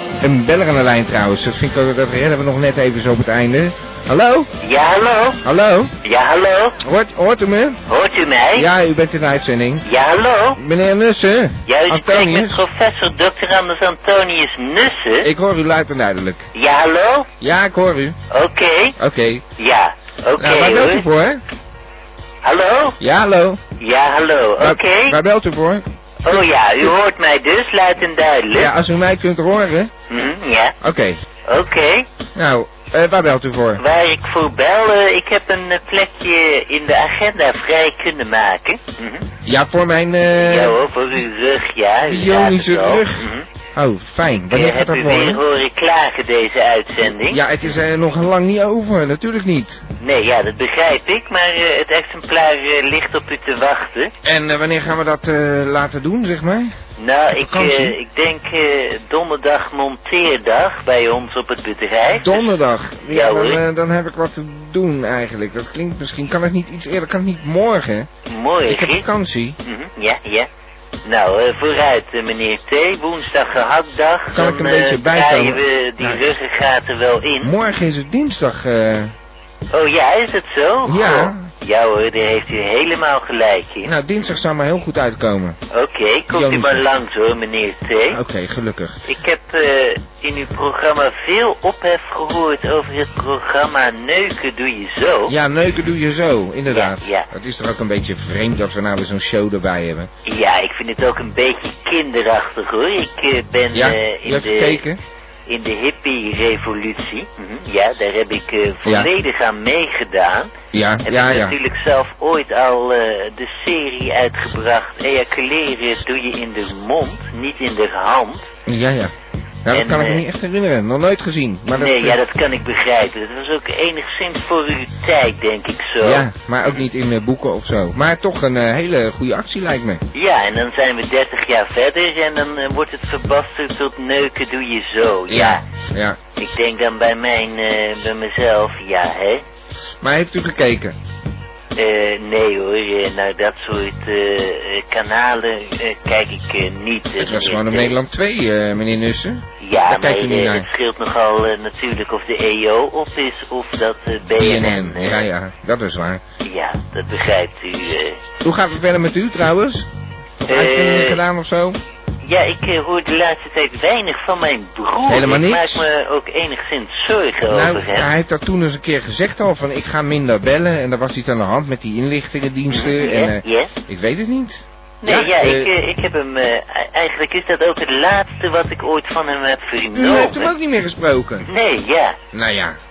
een beller aan de lijn trouwens. Dat vind ik ook, dat redden we nog net even zo op het einde. Hallo? Ja, hallo. Hallo? Ja, hallo. Hoort, hoort u me? Hoort u mij? Ja, u bent in de uitzending. Ja, hallo. Meneer Nussen? Jij Antonius? professor Dr. Anders Antonius Nussen. Ik hoor u luid en duidelijk. Ja, hallo. Ja, ik hoor u. Oké. Oké. Ja, oké nou, waar belt u hoor. voor? Hallo? Ja, hallo. Ja, hallo. Oké. Waar- Waar belt u voor? Oh ja, u hoort mij dus, luid en duidelijk. Ja, als u mij kunt horen. Hm, ja. Oké. Oké. Nou, eh, waar belt u voor? Waar ik voor bel, eh, ik heb een eh, plekje in de agenda vrij kunnen maken. Mhm. Ja, voor mijn... eh, Ja hoor, voor uw rug, ja. u Ionische laat het al. rug. Mhm. Oh, fijn. Eh, Wanneer gaat heb dat u weer worden? horen klagen deze uitzending? Ja, het is er nog lang niet over. Natuurlijk niet. Nee, ja, dat begrijp ik, maar eh, het exemplaar eh, ligt op u te wachten. En eh, wanneer gaan we dat eh, laten doen, zeg maar? Nou, ik, vakantie? eh, ik denk eh, donderdag monteerdag bij ons op het bedrijf. Dus Donderdag. Ja, dan, hoor. eh, dan heb ik wat te doen eigenlijk. Dat klinkt misschien... Kan het niet iets eerder? Kan het niet morgen? Mooi, Ik heb vakantie. Mhm, Ja, ja. Nou, eh, vooruit, eh, meneer T. Woensdag gehaktdag. Kan ik dan, een beetje eh, draaien bijkomen? we die Nou. ruggengaten wel in. Morgen is het dinsdag. eh. Oh ja, is het zo? Ja. Goh. Ja hoor, daar heeft u helemaal gelijk in. Nou, dinsdag zou maar heel goed uitkomen. Oké, komt u Jonisch. maar langs hoor, meneer T. Oké, gelukkig. Ik heb eh, in uw programma veel ophef gehoord over het programma Neuken Doe Je Zo. Ja, neuken doe je zo, inderdaad. Ja, ja. Het is toch ook een beetje vreemd dat we nou weer zo'n show erbij hebben. Ja, ik vind het ook een beetje kinderachtig hoor. Ik eh, ben Ja, eh, je in, hebt de, gekeken? in de hippie-revolutie. Mhm, Ja, daar heb ik eh, volledig aan meegedaan. Ja, Heb ja, ik ja. natuurlijk zelf ooit al eh, de serie uitgebracht. Ejaculeren doe je in de mond, niet in de hand. Ja, ja. Nou, dat En, kan ik me eh, niet echt herinneren. Nog nooit gezien. Maar dat, nee, eh, ja, dat kan ik begrijpen. Dat was ook enigszins voor uw tijd, denk ik zo. eh, ja, maar ook niet in eh, boeken of zo. Maar toch een eh, hele goede actie lijkt me. Ja, en dan zijn we 30 jaar verder en dan eh, wordt het verbasterd tot neuken doe je zo. ja. Ja. Ik denk dan bij mijn, eh, bij mezelf, ja hè. Maar heeft u gekeken? Eh, nee hoor, eh, naar dat soort eh, eh, kanalen eh, kijk ik eh, niet. eh, Het was meneer gewoon op T. Nederland 2, eh, meneer Nussen. Ja, Daar maar kijk je niet eh, naar. het scheelt nogal eh, natuurlijk of de EO op is of dat eh, BNN. BNN, hè. ja, ja, dat is waar. Ja, dat begrijpt u. eh. Hoe gaat het verder met u trouwens? Wat Eh, uitzendingen gedaan of zo? Ja, ik eh, hoor de laatste tijd weinig van mijn broer. Helemaal ik niks. maak me ook enigszins zorgen Nou, over hem. hij heeft dat toen eens een keer gezegd al, van ik ga minder bellen. En daar was iets aan de hand met die inlichtingendiensten. En, Ja, eh, ja. ik weet het niet. Nee, ja, ja, eh, ik, eh, ik heb hem... eh, e- eigenlijk is dat ook het laatste wat ik ooit van hem heb U vernomen. heeft hem ook niet meer gesproken. Nee, ja. Nou ja,